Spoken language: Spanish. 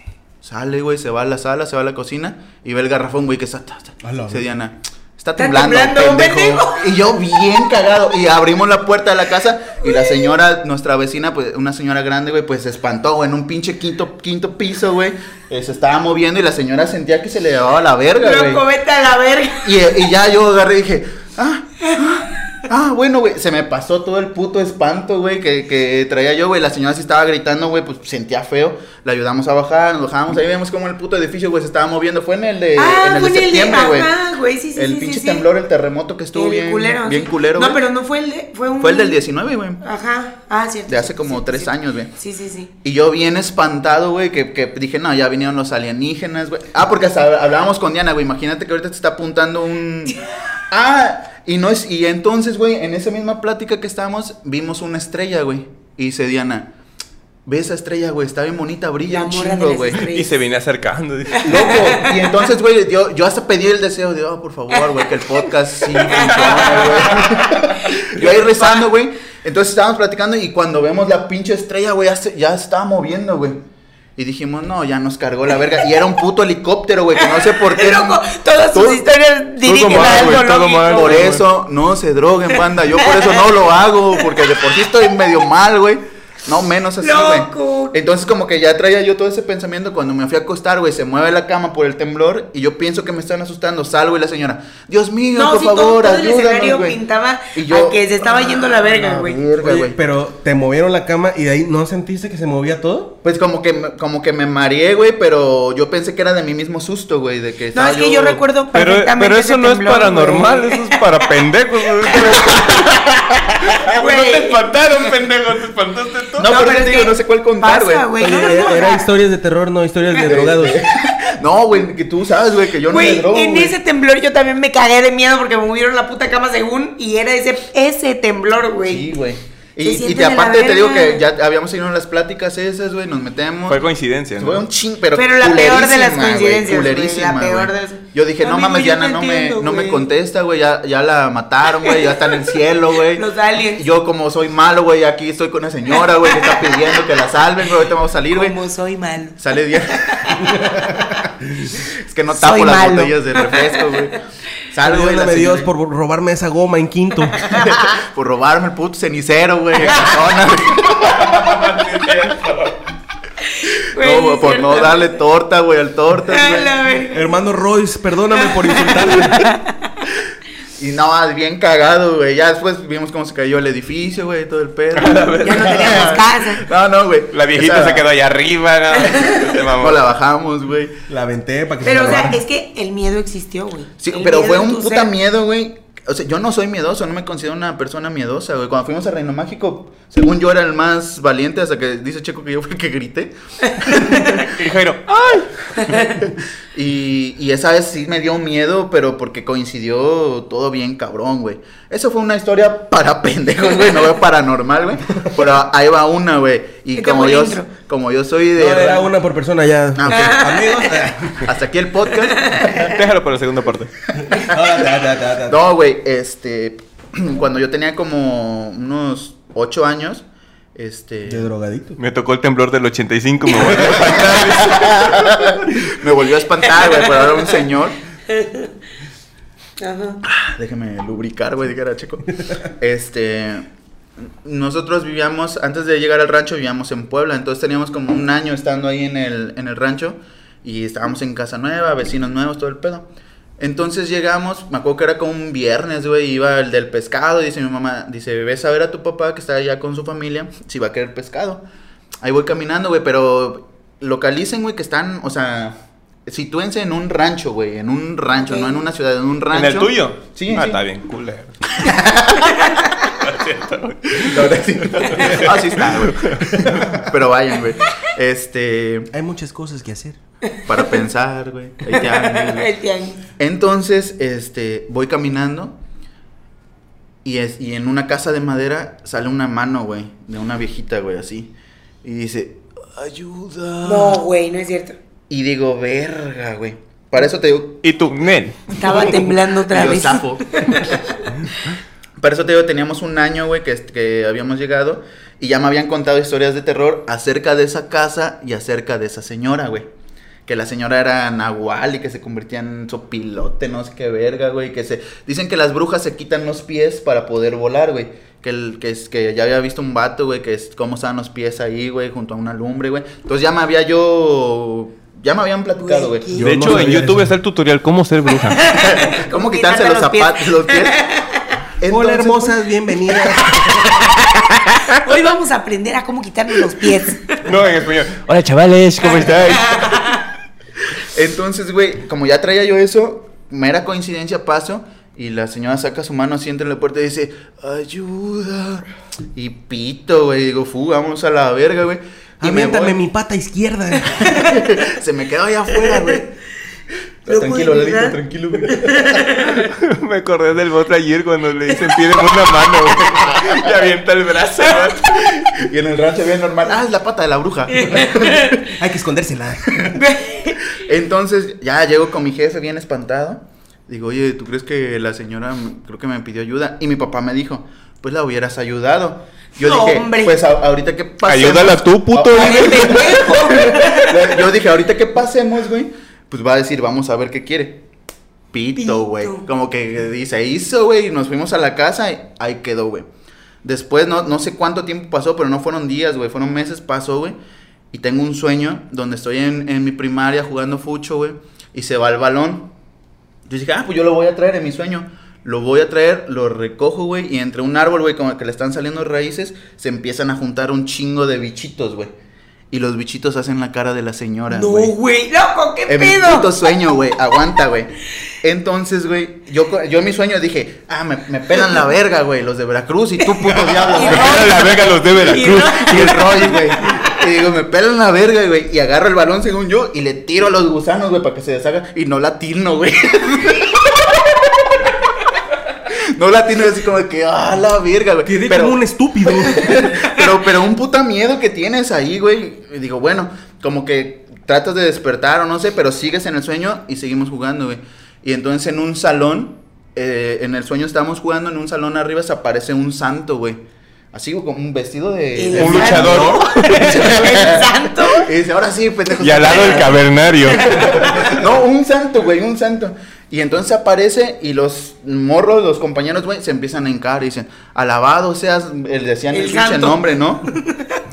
sale, güey, se va a la sala, se va a la cocina y ve el garrafón, güey, que está. está- está. A la Dice verga. Diana, está Está temblando, temblando, pendejo. pendejo. Y yo bien cagado. Y abrimos la puerta de la casa. Y la señora, nuestra vecina, pues, una señora grande, güey, pues se espantó, güey, en un pinche quinto, quinto piso, güey. eh, se estaba moviendo y la señora sentía que se le llevaba la verga, güey. Loco, vete a la verga. Y, eh, y ya yo agarré y dije, ah, ah, ah, bueno, güey. Se me pasó todo el puto espanto, güey, que, que traía yo, güey. La señora sí estaba gritando, güey, pues sentía feo. La ayudamos a bajar, nos bajamos. Ahí vemos cómo el puto edificio, güey, se estaba moviendo. Fue en el de, en ah, el fue de en el de. septiembre, güey. Ajá, güey, sí, sí, el sí, pinche sí, sí. temblor, el terremoto que estuvo El bien culero. Bien sí. culero, No, güey. pero no fue el de. Fue, un... Fue el del 19, güey. Ajá. Ah, cierto. De hace cierto, como cierto, tres cierto. años, güey. Sí, sí, sí. Y yo bien espantado, güey, que, que dije, no, ya vinieron los alienígenas, güey. Ah, porque hasta hablábamos con Diana, güey. Imagínate que ahorita te está apuntando un. Ah, y no es. Y entonces, güey, en esa misma plática que estábamos, vimos una estrella, güey. Y dice Diana, ve esa estrella, güey, está bien bonita, brilla La un morra de chingo, las güey. estrellas. Y se viene acercando. dice. Loco, y entonces, güey, yo, yo hasta pedí el deseo de, oh, por favor, güey, que el podcast sí funcione, güey. Yo ahí rezando, güey. Entonces estábamos platicando y cuando vemos la pinche estrella, güey, ya se, ya se estaba moviendo, güey. Y dijimos, no, ya nos cargó la verga. Y era un puto helicóptero, güey, que no sé por qué. Loco, todas sus Todo- historias dirigen mal, a güey, algo todo mal. lógico. Por güey. eso no se droguen, banda. Yo por eso no lo hago, porque de por sí estoy medio mal, güey. No, menos así, güey. Loco. Entonces, como que ya traía yo todo ese pensamiento cuando me fui a acostar, güey. Se mueve la cama por el temblor y yo pienso que me están asustando. Salgo y la señora, Dios mío, No, por sí, todo- favor, todo, el ayúdanos, escenario güey. pintaba Y yo- a que se estaba yendo la verga, güey. Verga, Oye, güey. pero te movieron la cama y de ahí no sentiste que se movía todo. Pues como que, me- como que me mareé, güey, pero yo pensé que era de mi mismo susto, güey, de que No, estaba es que yo recuerdo Pero, perfectamente pero eso ese no es temblor, paranormal, güey. eso es para pendejos. güey. Güey. No te espantaron, pendejo, te espantaste tú. No, pero, pero te es digo, que no sé cuál contar, pasa, güey. güey. Oye, No, no, no, era, o Eh, era sea, historias de terror, no historias de drogados. No, güey, que tú sabes, güey, que yo no me Güey, drogo, en güey. ese temblor yo también me cagué de miedo porque me movieron la puta cama según y era ese, ese temblor, güey. Sí, güey. Se Y, y sienten te, de la aparte te digo que ya verga. habíamos ido en las pláticas esas, güey, nos metemos. Fue coincidencia, ¿no? Fue un ching, pero, Pero la peor de las culerísima, güey, coincidencias, güey, la culerísima, peor güey. de las- Yo dije, no Amigo, mames, yo Diana te no me, entiendo, no me güey. contesta, güey, ya, ya la mataron, güey, ya está en el cielo, güey. Los aliens. Yo como soy malo, güey, aquí estoy con una señora, güey, que está pidiendo que la salven, güey, ahorita vamos a salir, güey. Como soy malo. Sale bien. es que no tapo Soy las malo. botellas de refresco, güey. Salgo, güey, la Perdóname Dios señora- por robarme esa goma en quinto. por robarme el puto cenicero, güey. en persona, güey. Güey, No, sí es por no cierto. darle torta, güey, al torta. A güey. la verga. Hermano Royce, perdóname por insultarme. Y no, bien cagado, güey. Ya después vimos cómo se cayó el edificio, güey, todo el pedo. Ya no teníamos casa. No, no, güey. La viejita Esa- se quedó allá arriba. ¿no? Este Se mamó. No la bajamos, güey. La aventé para que Pero, se o sea, robara. es que el miedo existió, güey. Sí, El pero miedo fue en un tu puta ser. miedo, güey. O sea, yo no soy miedoso, no me considero una persona miedosa, güey. Cuando fuimos a Reino Mágico, según yo era el más valiente, hasta que dice Checo que yo fue el que grité. Y Jairo, Y, y esa vez sí me dio miedo, pero porque coincidió todo bien cabrón, güey. Eso fue una historia para pendejos, güey, no fue paranormal, güey. Pero ahí va una, güey. Y Qué como buen yo, intro. como yo soy de... No, era una por persona ya. Ah, ok. Amigos. eh. Hasta aquí el podcast. Déjalo para la segunda parte. Ah, ta, ta, ta, ta. No, güey, este... Cuando yo tenía como unos ocho años, este... De drogadicto. Me tocó el temblor del 85, me volvió a espantar. Me volvió a espantar, güey, pero era un señor. Ajá. Déjeme lubricar, güey, dijera Checo. Este. Nosotros vivíamos, antes de llegar al rancho, vivíamos en Puebla. Entonces teníamos como un año estando ahí en el, en el rancho. Y estábamos en casa nueva, vecinos nuevos, todo el pedo. Entonces llegamos, me acuerdo que era como un viernes, güey, iba el del pescado. Dice mi mamá, dice, ves a ver a tu papá que está allá con su familia, si va a querer pescado. Ahí voy caminando, güey, pero localicen, güey, que están, o sea, sitúense en un rancho, güey, en un rancho, Ok. no en una ciudad, en un ¿En rancho. el tuyo? Sí, Ah, sí. está bien, culero. La verdad sí. Ah, sí está, güey. Pero vayan, güey. Este, Hay muchas cosas que hacer. para pensar, güey. Ahí te hablan, güey. El tianguis. Entonces, este, voy caminando y, es, y en una casa de madera sale una mano, güey, de una viejita, güey, así. Y dice, ayuda. No, güey, no es cierto. Y digo, verga, güey. Para eso te digo, ¿Y tú, Nel? Estaba temblando otra Digo, vez. sapo. Para eso te digo, teníamos un año, güey, que, que habíamos llegado y ya me habían contado historias de terror acerca de esa casa y acerca de esa señora, güey. Que la señora era nahual y que se convertía en sopilote, no sé qué verga, güey. Que se... Dicen que las brujas se quitan los pies para poder volar, güey. Que, el, que, es, que ya había visto un vato, güey, que es cómo estaban los pies ahí, güey, junto a una lumbre, güey. Entonces ya me había yo... Ya me habían platicado, Güey, güey. qué- Yo de no hecho, en sabía YouTube eso. está el tutorial cómo ser bruja. ¿Cómo quitarse los zapatos, los pies? Hola Entonces, pues, Ah, hermosas, bienvenidas. Hoy vamos a aprender a cómo quitarnos los pies. No, en español. Hola, chavales, ¿cómo estáis? Entonces, güey, como ya traía yo eso, mera coincidencia paso. Y la señora saca su mano así entre la puerta y dice, ayuda. Y pito, güey. Digo, fu, vámonos a la verga, güey. Y me Aviéntame voy. mi pata izquierda. Se me quedó allá afuera, güey. Loco, Tranquilo, Lalito, ¿verdad? tranquilo, güey. Me acordé del bot ayer cuando le dicen piden una mano, güey. Y avienta el brazo, güey. Y en el rancho bien normal. Ah, es la pata de la bruja. Hay que escondérsela. Entonces, ya llego con mi jefe bien espantado. Digo, oye, ¿tú crees que la señora m- creo que me pidió ayuda? Y mi papá me dijo, pues la hubieras ayudado. Yo No, dije, hombre. pues a- ahorita que pasemos. Ayúdala tú, puto. Ay, pendejo. Yo dije, ahorita que pasemos, güey, pues va a decir, vamos a ver qué quiere. Pito, Pito. güey. Como que dice, hizo, güey, y nos fuimos a la casa y ahí quedó, güey. Después, no, no sé cuánto tiempo pasó, pero no fueron días, güey, fueron meses, pasó, güey. Y tengo un sueño donde estoy en, en mi primaria jugando fucho, güey, y se va el balón. Yo dije, ah, pues yo lo voy a traer en mi sueño. Lo voy a traer, lo recojo, güey, y entre un árbol, güey, como que le están saliendo raíces, se empiezan a juntar un chingo de bichitos, güey. Y los bichitos hacen la cara de la señora, No, güey. güey, loco, ¿qué En mi pedo? puto sueño, güey. Aguanta, güey. Entonces, güey, yo, co- yo en mi sueño dije, ah, me, me pelan la verga, güey, los de Veracruz y tú, puto diablo, Y Roy. güey. Era la verga los de Y Veracruz. Roy. Y el Roy, güey. Y digo, me pelan la verga, güey. Y agarro el balón según yo y le tiro a los gusanos, güey, para que se deshagan. Y no latino, güey. No latino así como que, ah, la verga, güey. Quedé Pero- como un estúpido. pero, pero un puta miedo que tienes ahí, güey. Y digo, bueno, como que tratas de despertar o no sé, pero sigues en el sueño y seguimos jugando, güey. Y entonces en un salón, eh, en el sueño estábamos jugando, en un salón arriba se aparece un santo, güey. Así como un vestido de... El de Un santo, luchador. El santo. Y dice, ahora sí, pendejo. Y al lado el cavernario. No, un santo, güey, un santo. Y entonces aparece y los morros, los compañeros, güey, se empiezan a hincar y dicen, alabado seas, el decían el, El pinche santo. nombre, ¿no?